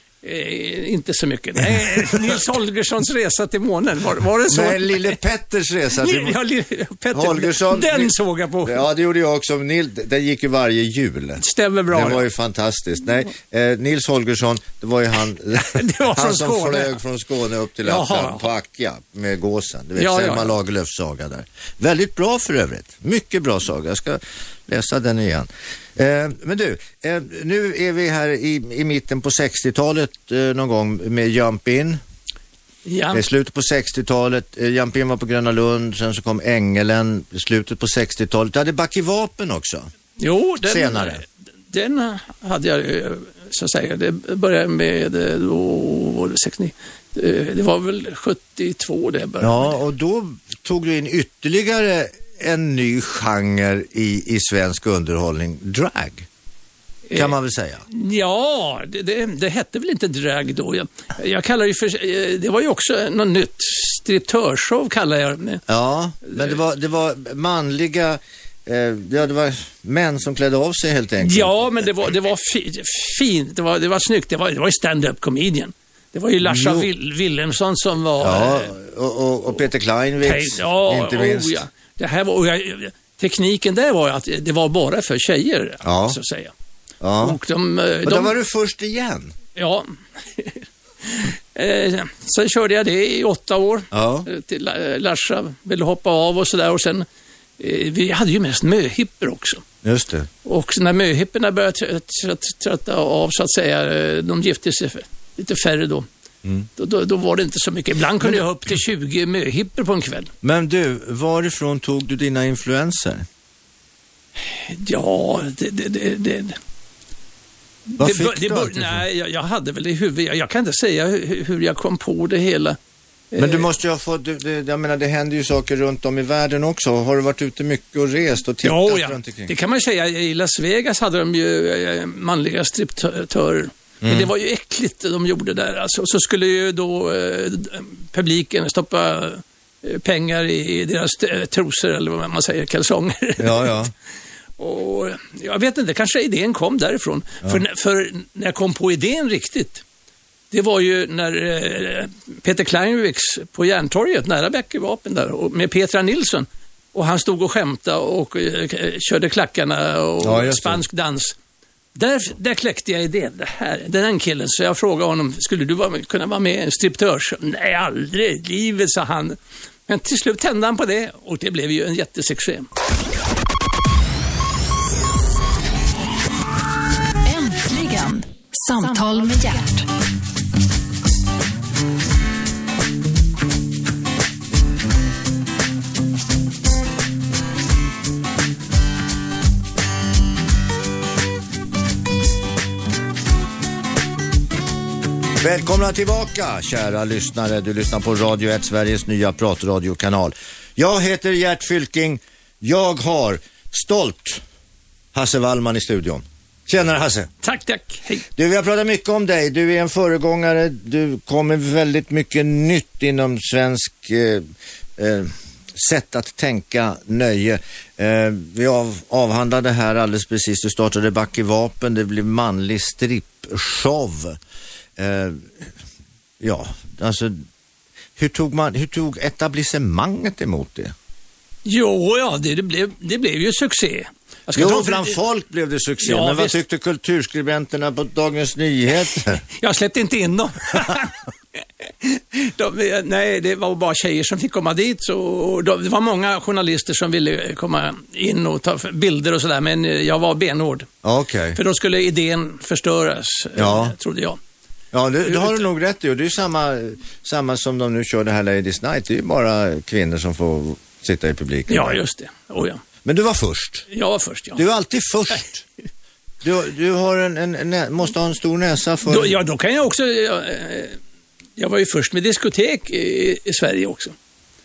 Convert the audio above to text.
eh, inte så mycket. Nej, Nils Holgerssons resa till månen, var, var det så? Nej, Lille Petters resa till... Ja, Lille- Petter, Holgersson- den Ni- såg jag på. Ja, det gjorde jag också. Nil, den gick ju varje jul. Stämmer bra. Det var ja. ju fantastiskt. Nej, eh, Nils Holgersson, det var ju han, var han från som Skåne. flög från Skåne upp till Jaha. Lappland på Akka med gåsen. Du vet, Ja, ja, Selma ja. Lagerlöfs saga där. Väldigt bra för övrigt. Mycket bra saga. Jag ska läsa den igen. Eh, men du, eh, nu är vi här i, i mitten på 60-talet eh, någon gång med Jump In. Ja. Det är slutet på 60-talet, eh, Jump In var på Gröna Lund, sen så kom Ängelen, slutet på 60-talet. Du hade Back i vapen också. Jo, den, Senare. den hade jag, eh, så att säga, det började med eh, då, 69, eh, det var väl 72 det började. Ja, och då tog du in ytterligare en ny genre i, i svensk underhållning, drag. Kan man väl Eh. säga. Ja, det, det, det hette väl inte drag då. Jag, jag kallar det ju för, eh, det var ju också något nytt, striptörshow kallar jag det. Ja, men det var, det var manliga, eh, ja det var män som klädde av sig helt enkelt. Ja, men det var, det var fi, fint, det var, det var snyggt, det var, det var ju stand-up comedian. Det var ju Larsa Jo. Vil, Wilhelmsson som var... Ja, eh, och, och, och Peter Kleinwitz, Hej- ja, inte minst. Oh, ja. Det här var, och jag, tekniken där var ju att det var bara för tjejer, Ja. så att säga. Ja. Och de, eh, Och där de var du först igen. ja. Eh, Sen körde jag det i åtta år. Ja. Eh, Till eh, Larsa ville hoppa av och sådär. Och sen, eh, vi hade ju mest möhippor också. Just det. Och när möhipporna började trö- trö- trötta av så att säga, eh, de gifte sig för- lite färre då. Mm. Då, då. Då var det inte så mycket. Ibland kunde jag ha upp till 20 möhippor på en kväll. Men du, varifrån tog du dina influenser? Ja, det... det, det, det. Vad det, fick bör- det du bör- allt ifrån? Nej, jag, jag hade väl i huvudet. Jag, jag kan inte säga hur, hur jag kom på det hela. Men du måste ju ha fått, du, du, jag menar det händer ju saker runt om i världen också. Har du varit ute mycket och rest och tittat Jo, runt omkring? oh Det kan man ju säga. I Las Vegas hade de ju eh, manliga striptörer. Mm. Men det var ju äckligt det de gjorde där. Alltså, så skulle ju då eh, publiken stoppa eh, pengar i deras eh, trosor eller vad man säger, kalsonger. Ja, ja. Och jag vet inte, kanske idén kom därifrån. För, när- för när jag kom på idén riktigt, det var ju när eh, Peter Kleinwicks på Järntorget, nära Bäcke vapen där, och med Petra Nilsson. Och han stod och skämtade och eh, k- körde klackarna och Ja, just det. spansk dans. Där, där kläckte jag idén, det här, den här killen. Så jag frågade honom, skulle du vara, med- kunna vara med i en striptörs? Nej, aldrig i livet, sa han. Men till slut tände han på det och det blev ju en jättesuccé. Äntligen! Samtal med hjärt. Välkomna tillbaka kära lyssnare. Du lyssnar på Radio 1, Sveriges nya pratradiokanal. Jag heter Gert Fylking. Jag har stolt Hasse Wallman i studion. Tjenare Hasse! Tack, tack, hej. Du, vi har pratat mycket om dig. Du är en föregångare. Du kommer väldigt mycket nytt inom svensk eh, eh, sätt att tänka, nöje. Eh, vi av, avhandlade här alldeles precis. Du startade Back i vapen. Det blev manlig strippshow. Eh, ja, alltså. Hur tog, man, hur tog etablissemanget emot det? Jo, ja, det, det, blev, det blev ju succé. Jag ska Jo, ta- bland folk blev det succé. Ja, men vad visst. tyckte kulturskribenterna på Dagens Nyheter? Jag släppte inte in dem. de, eh, nej, det var bara tjejer som fick komma dit. Så, och de, det var många journalister som ville komma in och ta f- bilder och sådär, men eh, jag var benhård. Okej. För då skulle idén förstöras, eh, Ja. trodde jag. Ja, det, det har du nog rätt i. Och det är ju samma, samma som de nu kör det här Ladies Night. Det är ju bara kvinnor som får sitta i publiken. Ja, just det. Oh, ja. Men du var först. Jag var först, ja. Du är alltid först. Du, du har en, en, en, nä- måste ha en stor näsa för... Då, ja, då kan jag också... Jag, eh, jag var ju först med diskotek i, i Sverige också.